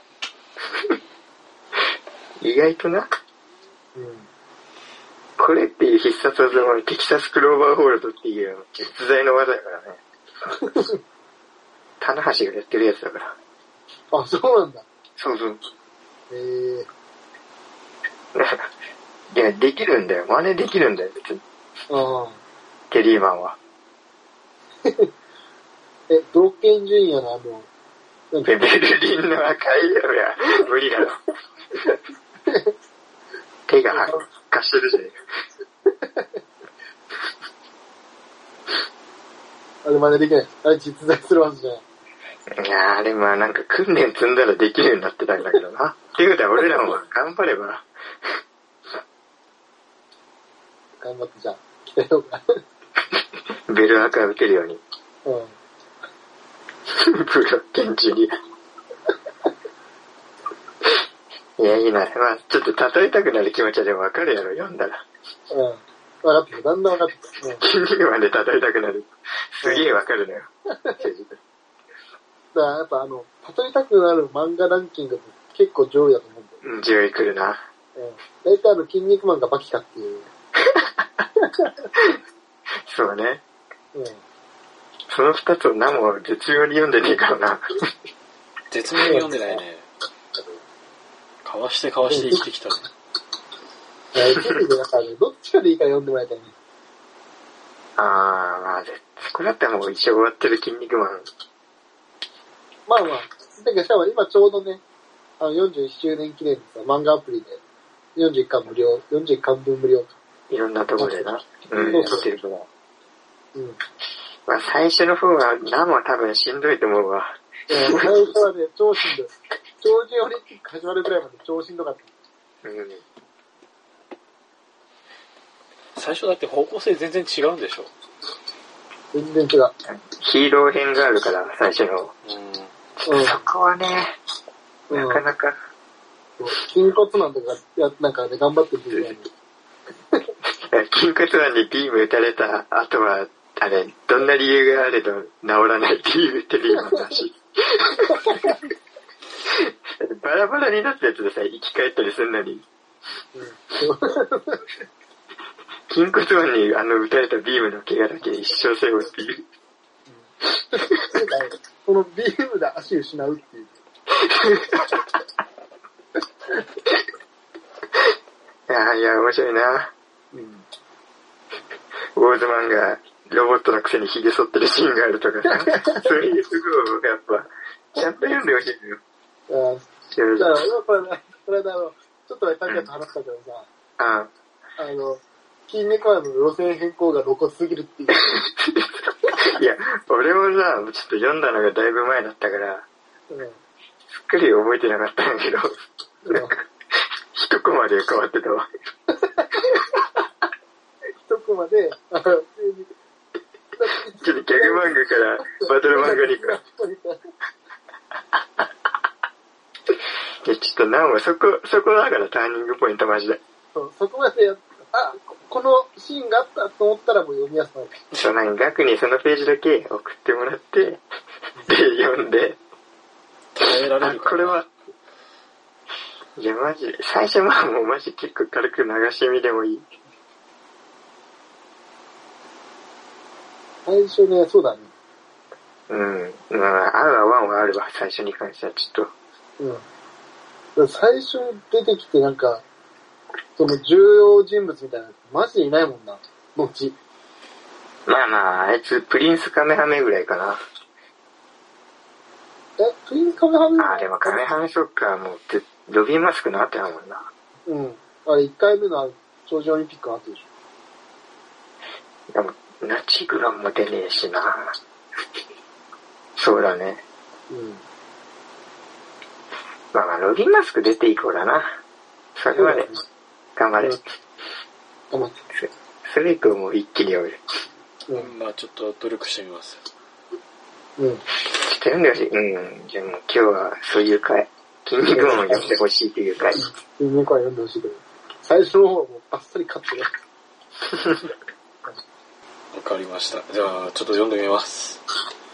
意外とな、うん。これっていう必殺技はテキサスクローバーホールドっていう実在の技だからね。 棚橋がやってるやつだから。あ、そうなんだ。そうそう。えー、 いや、できるんだよ。真似できるんだよ、別に。ああ。テリーマンは。え、ブロッケンジュニアのあの、なんかベベルリンの赤い色や、無理だろ。手が発火してるじゃねあれ真似できない。あれ実在するはずじゃない。えか。いやーあれまあなんか訓練積んだらできるようになってたんだけどな。っていうことは俺らも頑張れば、頑張ってじゃあ、鍛えようか。ベル赤打てるように。 うん。プロ研ジュニア。いや、いいな。まあちょっと例えたくなる気持ちはでもわかるやろ、読んだら。うん。分かってきた。だんだん分かってきた。うん。筋肉まで叩いたくなる。すげえわかるのよ。だからやっぱあの、例えたくなる漫画ランキングって結構上位だと思うんだよ。うん上位来るな。うん。大体あの、筋肉マンがバキかっていう。そうね。うん。その二つを何も絶妙に読んでねえから な。絶妙に読んでないね。かわしてかわして生きてきたね。えー、テレビでなんかあ のどっちかでいいから読んでもらいたいね。あー、まあ、絶これだったらもう一生終わってる筋肉マン。まあまあ。だけどしかも今ちょうどね、あの、41周年記念でさ、漫画アプリで、41巻無料、41巻分無料か。いろんなところでな。うん、そやうそうってるから。うん。まあ、最初の方は何も多分しんどいと思うわ。最初はね、超しんどい。超人オリンピック始まるぐらいまで超しんどかった。うん。最初だって方向性全然違うんでしょ。全然違う。ヒーロー編があるから、最初の。うそこはね、うん。なうかん。なか、筋骨マンとか、や、なんかね、頑張ってる時代に。筋骨マンにビーム打たれた後は、あれ、どんな理由があれど治らないっていうテレビの 話。だってバラバラになったやつでさ、生き返ったりするのに、筋骨マンにあの打たれたビームの怪我だけ一生背負うっていう。このビームで足失うっていう。いやいや、面白いな。うん。ウォーズマンがロボットのくせに髭剃ってるシーンがあるとかさ、そういうすごい、やっぱ、ちゃんと読んでほしいのよ。あだから、俺はこれ、これだろ、ちょっと前、タケと話したけどさ、ああの、筋肉マンの路線変更が露骨すぎるっていう。いや、俺もさ、ちょっと読んだのがだいぶ前だったから、うん。うんすっかり覚えてなかったんだけど、 一コマで変わってたわ。一コマで、あの、急に、ちょっとギャグ漫画からバトル漫画に行く。いや、ちょっとなんもそこ、そこだからターニングポイントマジで。そうそこまでやっあ、ここのシーンがあったと思ったらもう読みやすくなる。そうなんか、額にそのページだけ送っても らって、で、読んで、耐えられあ、るか。これは、いや、マジで、最初はもうマジ結構軽く流し見でもいい。最初ね、そうだね。うん。まあ、合う合わんはあるわ、最初に関しては、ちょっと。うん。だから最初出てきてなんか、その重要人物みたいな、マジでいないもんな。後。まあまあ、あいつ、プリンスカメハメぐらいかな。え、プリンカメハメあ、でもカメハメそっか、もう、てロビンマスクの後やもんな。うん。あれ、1回目の長寿オリンピックの後でしでも、ナチグランも出ねえしな。そうだね。ょ。うん。まあまあ、ロビンマスク出ていこうだな。それまで、頑張れ。頑張って。それ以降もう一気に読める。うんまあちょっと努力してみます。ん。うちょっん。と読んでほしい。うん。じゃあもう今日はそういう回。筋肉マンを読んでほしいという回。っていう猫は読んでほしいけど、最初の方はもうバッサリカットで。わかりました。じゃあ、ちょっと読んでみます。